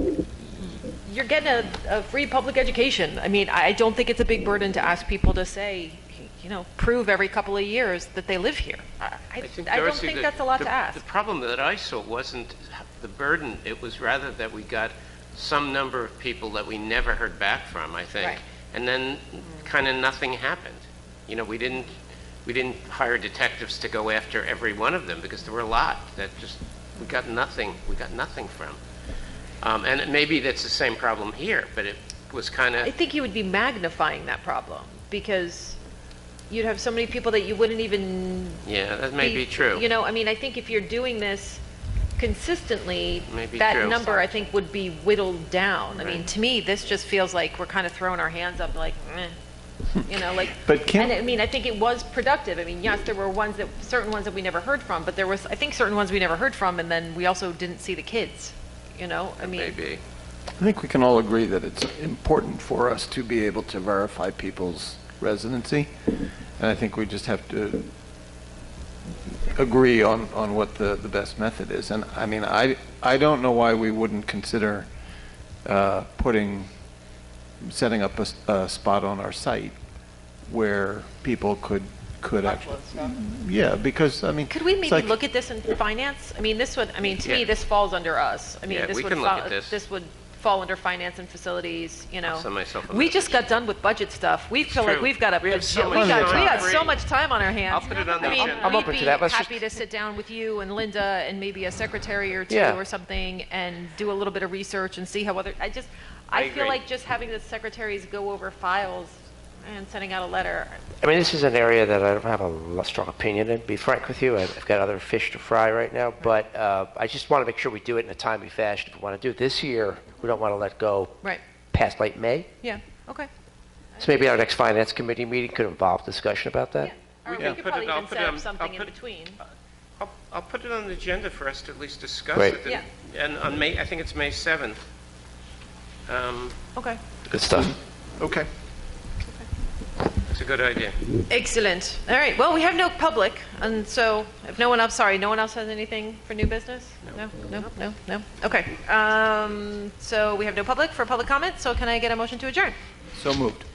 you're getting a, a free public education. I mean, I don't think it's a big burden to ask people to say, you know, prove every couple of years that they live here. I, I, I don't Darcy, think the- that's a lot the- to ask. The problem that I saw wasn't the burden, it was rather that we got some number of people that we never heard back from, I Right. think. And then kind of nothing happened. You know, we didn't, we didn't hire detectives to go after every one of them because there were a lot that just, we got nothing, we got nothing from. Um, And it- maybe that's the same problem here, but it was kind I of, think you would be magnifying that problem because you'd have so many people that you wouldn't even yeah, that may be true. You know, I mean, I think if you're doing this consistently, May be that true. number I think would be whittled down. I mean, Right. to me, this just feels like we're kind of throwing our hands up, like, meh. you know, like. But can- and I mean, I think it was productive. I mean, yes, there were ones that certain ones that we never heard from, but there was I think certain ones we never heard from, and then we also didn't see the kids. You know, I mean, Maybe. I think we can all agree that it's important for us to be able to verify people's residency, and I think we just have to agree on, on what the, the best method is. And, I mean, I, I don't know why we wouldn't consider uh, putting, setting up a, s- a spot on our site where people could, could actually... Yeah, because, I mean... Could we it's maybe like- look at this in finance? I mean, this would, I mean, to me, Yeah. this falls under us. I mean, Yeah, this we would can look fall, at this. this would fall under finance and facilities, you know. send myself a We just got done with budget stuff. We feel like true. we've got a, We have bajillion- so we much got, time. we got so Free. much time on our hands. I'll put it on the I mean, agenda. I'm we'd open to be that. Let's just- Happy to sit down with you and Linda and maybe a secretary or two Yeah. or something and do a little bit of research and see how other, I just, I I feel agree. like just having the secretaries go over files and sending out a letter, I mean, this is an area that I don't have a lo- strong opinion in, to be frank with you. I've I've got other fish to fry right now, but uh, I just want to make sure we do it in a timely fashion. If we want to do it this year, we don't want to let go right, past late May. yeah, okay. So maybe our next finance committee meeting could involve discussion about that. Yeah, Or can we could put it- probably I'll even put it set on- up I'll something in put- between. I'll, I'll put it on the agenda for us to at least discuss Great. it. and- And on May, I think it's May 7th. Um, Okay. Good stuff. Okay. It's a good idea. Mm-hmm. Excellent. All right, well, we have no public, and so if no one else, sorry, no one else has anything for new business? No, no, no, no. Okay. Um, so we have no public for public comment, so can I get a motion to adjourn? So moved.